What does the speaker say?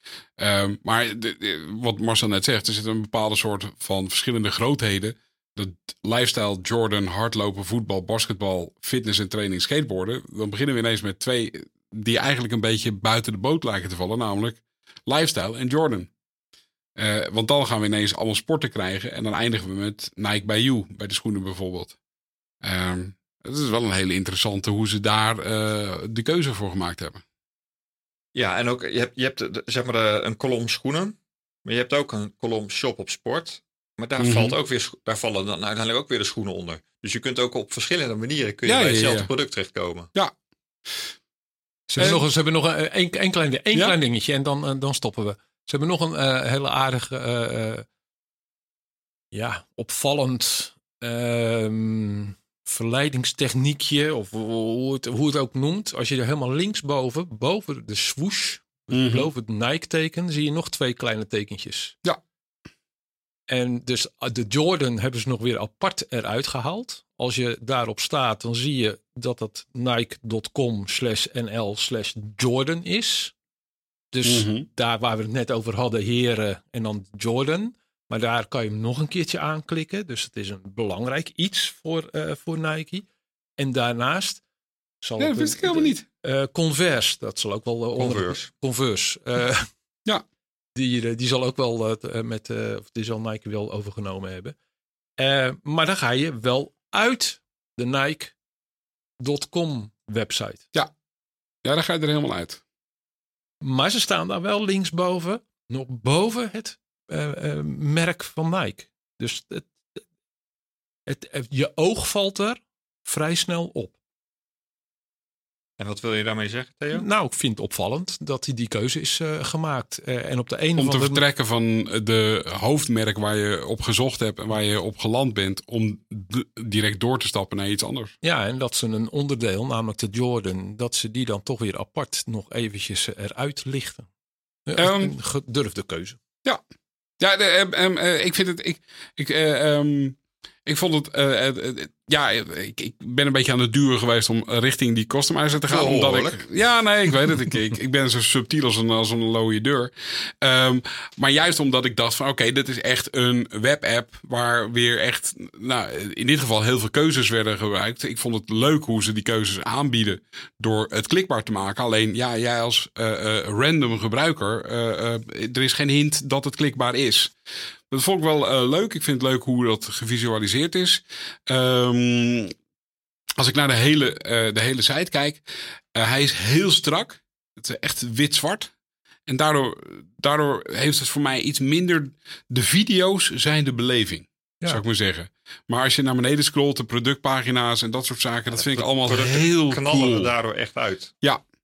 Um, maar wat Marcel net zegt, er zit een bepaalde soort van verschillende grootheden de lifestyle Jordan, hardlopen, voetbal, basketbal, fitness en training, skateboarden. Dan beginnen we ineens met twee die eigenlijk een beetje buiten de boot lijken te vallen. Namelijk lifestyle en Jordan. Uh, want dan gaan we ineens allemaal sporten krijgen. En dan eindigen we met Nike by You, bij de schoenen bijvoorbeeld. Um, het is wel een hele interessante hoe ze daar uh, de keuze voor gemaakt hebben. Ja, en ook je hebt, je hebt zeg maar een kolom schoenen. Maar je hebt ook een kolom shop op sport. Maar daar, mhm. valt ook weer, daar vallen dan uiteindelijk ook weer de schoenen onder. Dus je kunt ook op verschillende manieren kun je bij hetzelfde product terechtkomen. Ja. Ze hebben, nog, ze hebben nog een, een, een klein, een klein dingetje en dan, eh, dan stoppen we. Ze hebben nog een uh, hele aardige, uh, ja, opvallend uh, verleidingstechniekje, of hoe het, hoe het ook noemt. Als je er helemaal linksboven, boven de swoosh, mm boven het Nike-teken, zie je nog twee kleine tekentjes. Ja. En dus ah, de Jordan hebben ze nog weer apart eruit gehaald. Als je daarop staat, dan zie je dat dat nike.com slash nl slash Jordan is. Dus mhm. daar waar we het net over hadden, heren en dan Jordan. Maar daar kan je hem nog een keertje aanklikken. Dus het is een belangrijk iets voor, uh, voor Nike. En daarnaast zal ja, dat wist ik helemaal niet. Uh, Converse, dat zal ook wel... Uh, Converse. Converse. ja. Die, eh, die zal ook wel uh, met, uh, die zal Nike wel overgenomen hebben. maar dan ga je wel uit de Nike.com website. Ja. ja, dan ga je er helemaal uit. Maar ze staan daar wel linksboven, nog boven het merk van Nike. Dus het, het, je oog valt er vrij snel op. En wat wil je daarmee zeggen, Theo? Nou, ik vind het opvallend dat die, die keuze is uh, gemaakt. Uh, en op de een om te vertrekken van de hoofdmerk waar je op gezocht hebt en waar je op geland bent, om direct door te stappen naar iets anders. Ja, en dat ze een onderdeel, namelijk de Jordan, dat ze die dan toch weer apart nog eventjes eruit lichten. Um, een gedurfde keuze. Ja, ja de, um, uh, ik vind het. Ik, ik, um, ik vond het, uh, ja, ik, ik, ben een beetje aan het duren geweest om richting die customizer te gaan. Oh, omdat ik, ja, nee, ik weet het. ik, ik, ik ben zo subtiel als een, als een looie deur. Um, maar juist omdat ik dacht van oké, dit is echt een webapp waar weer echt, nou, in dit geval heel veel keuzes werden gebruikt. Ik vond het leuk hoe ze die keuzes aanbieden door het klikbaar te maken. Alleen, ja, jij als random gebruiker, er is geen hint dat het klikbaar is. Dat vond ik wel uh, leuk. Ik vind het leuk hoe dat gevisualiseerd is. Um, als ik naar de hele, uh, de hele site kijk, uh, hij is heel strak. Het is echt wit-zwart. En daardoor, daardoor heeft het voor mij iets minder. De video's zijn de beleving. Ja. Zou ik maar zeggen. Maar als je naar beneden scrolt, de productpagina's en dat soort zaken, dat vind ik allemaal heel knallen cool. daardoor echt uit. Ja.